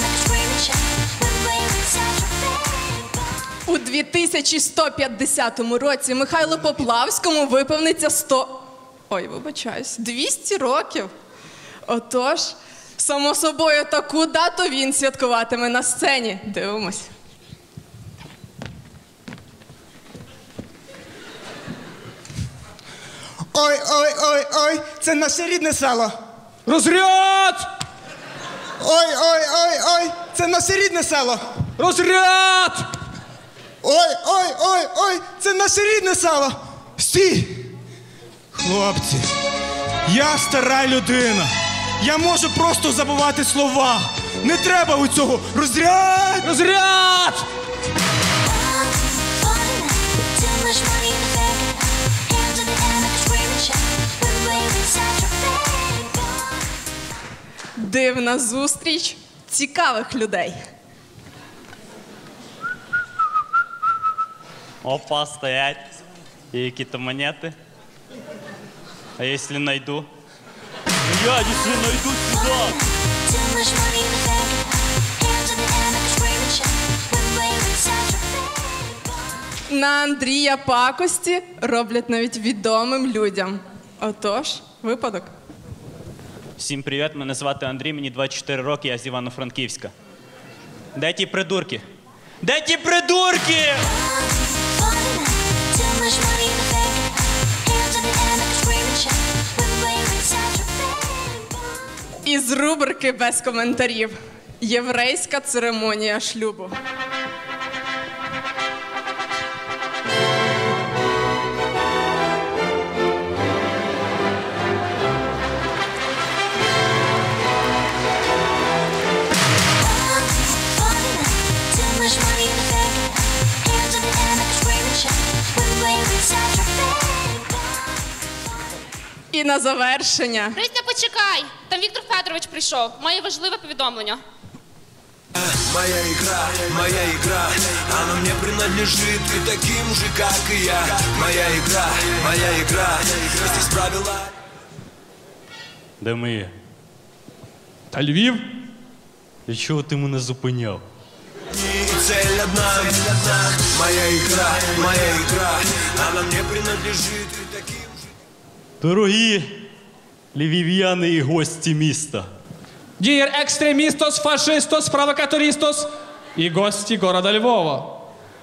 2150 році Михайлу Поплавському виповниться 100... Ой, вибачаюсь, 200 років. Отож, само собою, таку дату він святкуватиме на сцені. Дивимось. Ой, ой, ой, ой, це наше рідне село. Розряд! Ой, ой, ой, ой, це наше рідне село. Розряд! Ой, ой, ой, ой, це наше рідне село. Стій! Хлопці, я стара людина. Я можу просто забувати слова. Не треба у цього розряд! Розряд! Дивна зустріч цікавих людей. Опа, стоять. И какие-то монеты. А если найду? Я, если найду сюда. На Андрія пакості роблять навіть відомим людям. Отож, випадок. Всім привіт, мене звати Андрій, мені 24 роки, я з Івано-Франківська. Де ті придурки? Де ті придурки? Рубрики без коментарів. Єврейська церемонія шлюбу. І на завершення почекай! Там Віктор Федорович прийшов. Має важливе повідомлення. Моя игра, моя игра, она мне принадлежит и таким же, как и я. Моя игра, моя игра, здесь правила. Де ми є? Та Львів? Для чого ти мене зупиняв? И цель одна, одна. Моя игра, моя игра, она мне принадлежит и таким же. Дорогі львів'яни і гості міста. Дієр екстремістос, фашистос, провокаторістос і гості города Львова.